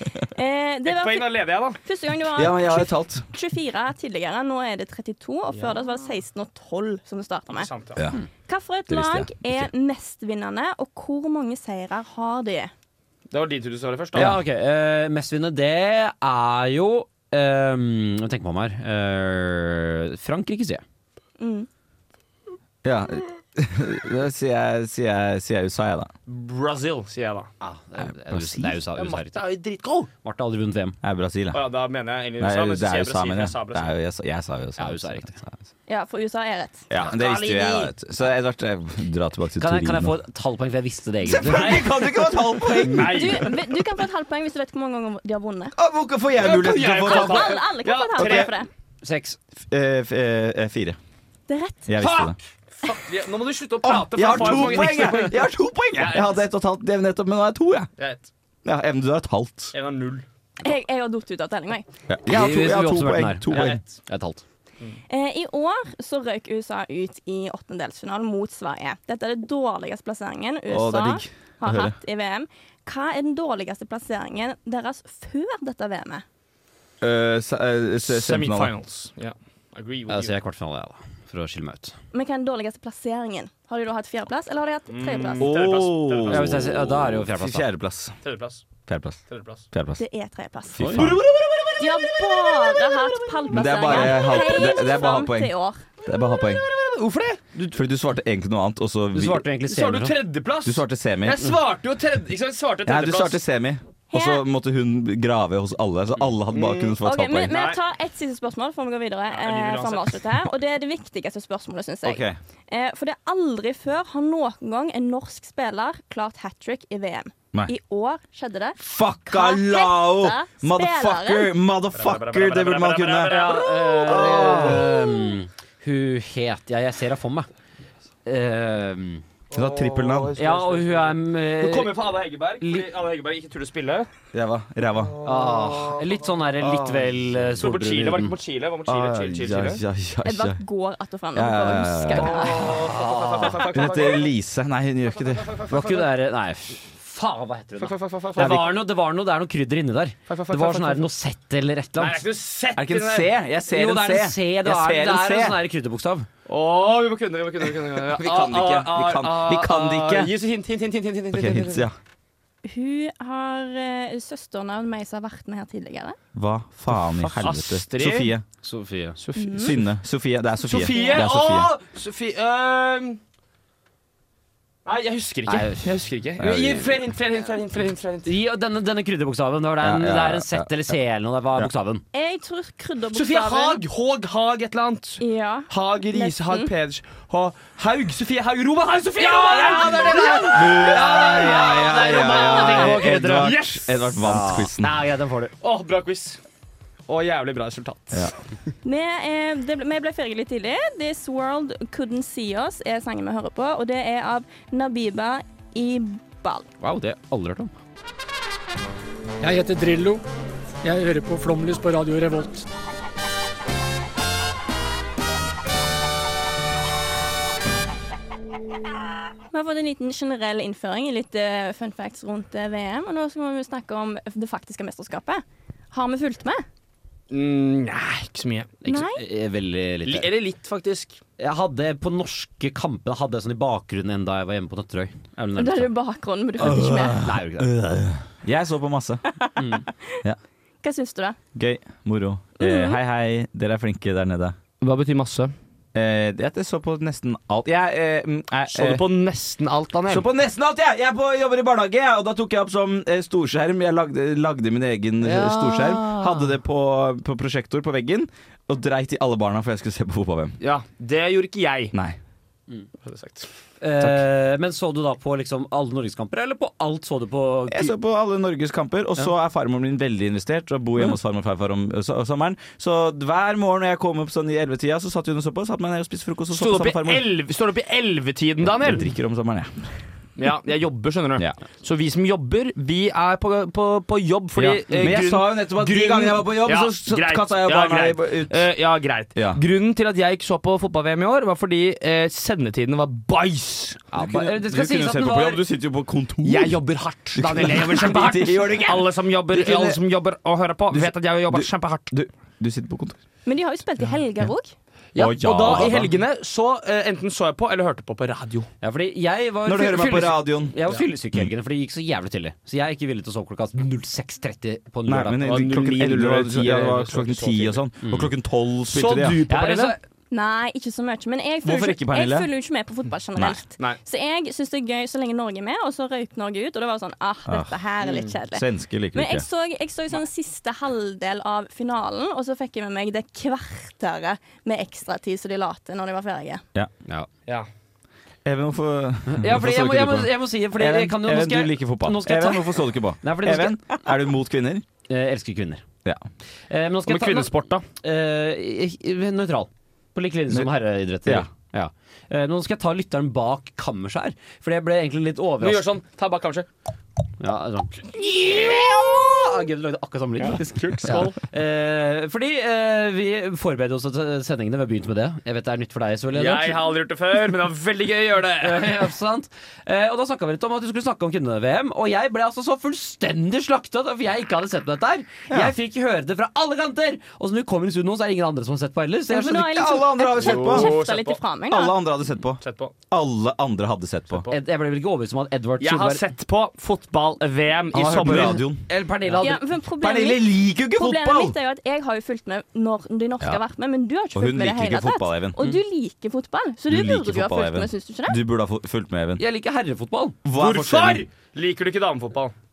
Eh, det var Poeng, da leder jeg, da. første gang det Ja, men var jeg har jo talt. 24 tidligere. Nå er det 32, og før det så var det 16 og 12 som det starta med. Sant, ja. Ja. Hvilket Det visste lag jeg. er mestvinnende, og hvor mange seire har de? Det var de to du sa det først, da. Ja, ok. Uh, Mestvinnende, det er jo ehm, Tenk meg om her. Eh, Frankrike, sier jeg. Ja. Da sier jeg, sier jeg, sier jeg USA, jeg, da. Brazil, sier jeg da. Ah, det, er, det, er, USA- Eh, det er USA. USA riktig. er jo dritgod! Martha har aldri vunnet VM. Det er Brasil, Å jeg. ja, da mener jeg egentlig Nei, USA, men det så er sier jeg USA, Brasil. for men jeg. Jeg sa Det Brasil. er jo, jeg, sa- jeg sa jo USA. Ja, USA er riktig. Ja, for USA er rett. Ja, men det visste jo jeg, da. vet du. Så Edvard, jeg drar tilbake til Kan jeg, kan jeg få Torino. et tallpoeng, for jeg visste det egentlig? Selvfølgelig kan du ikke få tallpoeng! Nei! Du, du kan få et halvt poeng hvis du vet hvor mange ganger de har vunnet. Ah, Hvorfor får jeg mulighet til å få Ja, tallpoeng? Alle, alle kan Ja, få et halvt tre. poeng for det. Seks. Eh, f- eh, Fire. Det er rett. Jeg visste det. Fuck, vi- nå må du slutte å Å, prate. for jeg har faen, to mange poeng! ekstra Jeg, jeg har to poeng jeg. jeg hadde ett og et halvt det er nettopp, men nå har jeg to. Jeg. Greit. Ja, Even, du har et halvt. En av null. Jeg, jeg har falt ut av tellinga, jeg. Ja. Jeg har to, jeg har Vi- vi to oppsummerte den poeng. her. To Ja, poeng. ett. Jeg har talt. Eh, I år så røk USA ut i åttendedelsfinalen mot Sverige. Dette er den dårligste plasseringen Å, det USA er digg å har høre. hatt i VM. Hva er den dårligste plasseringen deres før dette VM-et? Eh, se- eh, se- Semifinale. Semifinals. Ja. Agree Jeg with you. sier kvartfinale, jeg, da. For å skille meg ut. Men hva er den dårligste plasseringen? Har de da hatt fjerdeplass, eller har de hatt tredjeplass? Tredjeplass. Åh. Ja, Tredjeplass. hvis jeg sier, ja, da er det jo fjerdeplass, da. Fjerdeplass. Tredjeplass. Fjerdeplass. Tredjeplass. Fjerdeplass. Det er tredjeplass. Fy faen. De har bare hatt Men det er bare pallplasseringer halv- det- det helt er bare fram halvpoeng. til i år. Det er bare halvpoeng. Hvorfor det? Fordi du svarte egentlig noe annet, og så Du svarte egentlig Sa du senere. tredjeplass? Du svarte semi. Jeg svarte jo tredje... Ikke sant, jeg svarte Nei, du tredjeplass. svarte semi, og så måtte hun grave hos alle. Så alle hadde bare kunnet få et Ok, men, halvt poeng. men jeg tar ett siste spørsmål før vi går videre. jeg vil eh, før vi uansett. avslutter her, og Det er det viktigste spørsmålet, syns jeg. Ok. Eh, for det er aldri før har noen gang en norsk spiller klart hat trick i VM. Nei. I år skjedde det. Fucka lao! Hva heter Motherfucker! spilleren? Motherfucker! Det burde man kunne. Ja, eh, ehm, hun het ja, Jeg ser henne for meg. Ehm, Hun har trippelnavn. ja, og hun er Du mm, kommer på Ada Hegerberg, fordi Ada Hegerberg ikke turte å spille. Ræva. Ræva. ah, litt sånn der litt vel eh, Så på Chile, var det solbrun. ikke på Chile? Var det på Chile, Chile, Chile, Ah, Ja, Chile. ja, ja, ja. Edvard går att og fram. Ja, ja, ja, ja, ja. Hun heter Lise. Nei, hun gjør ikke det. Var ikke hun der Nei, f- faen, hva heter hun? da? Det var noe, det var noe, det er noe krydder inni der. Det var sånn her Nocette eller et Nei, jeg eller annet. har ikke sett Er det ikke en den C? der. Jeg ser Jo, en det C. er en C. Jeg Det er, ser det er en en sånn C. her krydderbokstav. Å, vi må kunne det, vi må kunne det. Vi, må kunne. det. Vi kan det ikke. Ah, Vi kan- vi kan det ikke. Gi oss hint, hint, hint. hint, hint, hint, Ok, hint, ja. Hun har eh, søsternavn meg som har vært med her tidligere. Hva faen i helvete? Astrid? Sofie. Mm. Sofie. Synne. Sofie. Det er Sofie. Sofie! Det er Sofie. Å, Sofie øhm. Nei, jeg husker ikke. Nei, Jeg husker ikke. Nei, Gi vi- flere hint, flere hint, flere hint. flere hint, flere hint. Gi denne, denne krydderbokstaven. Det, var Ja, ja, den, det er ja, en Z ja, eller C eller noe. Det var bokstaven. Jeg tror krydderbokstaven Sofie Haag, Haag, Haag, et eller annet. Ja. Haag, Riise, Nesten. Haag, Peders Ha- Haug, Sofie Haug, Roman Haug, Sofie Roman Haug! det er det Ja, Ah, ja, ja, ja, ja. Edvard, Yes! Ah, Edvard vant quizen. Nei, greit, den får du. Å, bra quiz. Og jævlig bra resultat. Vi, eh, det ble, vi ble ferdige litt tidlig. 'This World Couldn't See Us' er sangen vi hører på, og det er av Nabiba Ibal. Wow, det har jeg aldri hørt om. Jeg heter Drillo. Jeg hører på Flomlys på Radio Revolt. Vi har fått en liten generell innføring i litt eh, fun facts rundt eh, VM. Og nå skal vi snakke om det faktiske mesterskapet. Har vi fulgt med? Mm, nei, ikke så mye. Ikke så- Nei. eh, Veldig Li- lite. Eller litt, faktisk. Jeg hadde på norske kamper jeg hadde jeg sånn i bakgrunnen en da jeg var hjemme på Nøtterøy. Er det Da er nærmest? det jo bakgrunnen, men du fulgte ikke med. Nei, jeg gjorde ikke det. Jeg så på masse. Hva syns du, da? Gøy. Moro. Eh, Mm-hmm. hei, hei. Dere er flinke der nede. Hva betyr masse? Eh, jeg så på nesten alt. Jeg eh, mm, jeg, Så du på nesten alt, Så Daniel? på nesten alt, jeg! Jeg er på, jobber i barnehage, jeg, og da tok jeg opp som eh, storskjerm. Jeg lagde, lagde min egen eh, Ja. storskjerm. Hadde det på, på prosjektor på veggen, og dreit i alle barna for jeg skulle se på fotball-VM. Ja, det gjorde ikke jeg. Nei. Mm. Eh, men så du da på liksom alle norgeskamper, eller på alt så du på Jeg så på alle Norges kamper, og så er farmoren min veldig investert. Og bor hjemme hos farmor og farfar om ø, so- sommeren. Så hver morgen når jeg kom opp sånn i 11-tida, så satt hun og så på. Satt meg ned og spiste frokost og så Står på du opp sammen med i farmor. elv- står du opp i ellevetiden, Jeg Daniel? drikker om sommeren, jeg. Ja, jeg jobber, skjønner du. Ja. Så vi som jobber, vi er på, på, på jobb fordi Ja. eh, Men jeg grunn- sa jo nettopp at de grunn- gangene jeg var på jobb, Ja, så, så greit. kasta jeg jo Ja, barna i- greit. ut. Eh, ja, greit. Ja. Grunnen til at jeg ikke så på fotball-VM i år, var fordi eh, sendetiden var bæsj. Ja, kunne- bare- det du skal kunne sies at sett den på på jobb, var du sitter jo på kontor. Jeg jobber hardt. Daniel, jeg jobber kjempehardt. Det gjør du ikke. Alle som jobber, Du kunne- alle som jobber og hører på, Du- vet at jeg har jobba du- kjempehardt. Du, du sitter på kontor. Men de har jo spilt i helger òg. Ja, Å, ja, og da, i da. helgene, så eh, enten så jeg på eller hørte på på radio. Ja, fordi jeg var Når du hører meg på fyllesyk- radioen. Jeg var fyllesyk i helgene, for det gikk så jævlig tidlig. Så jeg er ikke villig til å sove klokka 06.30 på en Nei, lørdag. men Og klokken 11 09:00 og 10, ja, det var så- klokken så 10 og sånn. Og klokken 12 Så spilte de. du ja. på, Ja, Pernille? altså, Nei, ikke så mye. Men jeg følger, Hvorfor ikke, Pernille? jeg følger jo ikke med på fotball generelt. Nei. Nei. Så jeg syns det er gøy så lenge Norge er med, og så røyk Norge ut. Og det var sånn ah, dette her er litt kjedelig. Svensker liker Men det jeg ikke. så, jeg så sånn siste halvdel av finalen, og så fikk jeg med meg det kvarteret med ekstratid som de la til når de var ferdige. Ja. Even, hvorfor, ja, hvorfor fordi så jeg, du må, ikke jeg, må, du på? jeg må si det, fordi jeg kan jo nå Even, skal jeg- du liker fotball. Nå skal jeg ta Even, hvorfor så du ikke på? Nei, fordi nå skal- Even, er du mot kvinner? Jeg elsker kvinner. Ja. Eh, men nå Og skal med jeg ta kvinnesport, da. Eh, eh, Nøytral. På lik linje som herreidretter. Ja. Ja. Eh, nå skal jeg ta lytteren bak kammerset her, for jeg ble egentlig litt Du gjør overrasket. sånn. Ta bak kammerset. Ja, sånn. Gøy, du lagde akkurat samme lyd. faktisk. Kult. Skål. Eh, fordi eh, vi forbereder oss til sendingene. Vi har begynt med det. Jeg vet det er nytt for deg, selvfølgelig. Henrik. Jeg har aldri gjort det før, men det var veldig gøy å gjøre det. ja, sant. Eh, og da snakka vi litt om at du skulle snakke om kvinne-VM, og jeg ble altså så fullstendig slakta for jeg ikke hadde sett på dette her. Jeg fikk høre det fra alle kanter! Og som du kommer inn i studio nå, så er det ingen andre som har sett på heller. Så Men jeg nå skjønner har jeg ikke liksom- sånn Alle andre har jo sett på. Jeg Jo, kjefta sett litt på. ifra meg, da. Alle andre hadde sett på. Sett på. Alle andre hadde sett på. Ed, Jeg ble vel ikke overbevist om at Edvard Jeg har Solberg Ah, sett på fotball-VM i Han har hørt på sommer. radioen. Eller Pernille Ja, hadde men problemet Pernille mitt, liker jo ikke problemet fotball! mitt er jo at jeg har jo fulgt med når de norske Ja. har vært med, men du har ikke Og hun fulgt med i det liker hele ikke fotball, Even. Mm. tatt. Og du liker fotball, så du, Du liker burde jo ha fotball, fulgt Even. med, syns du ikke det? Du burde ha fu- fulgt med, Even. Jeg liker herrefotball Hva er Hvorfor forskjellen? liker du ikke damefotball?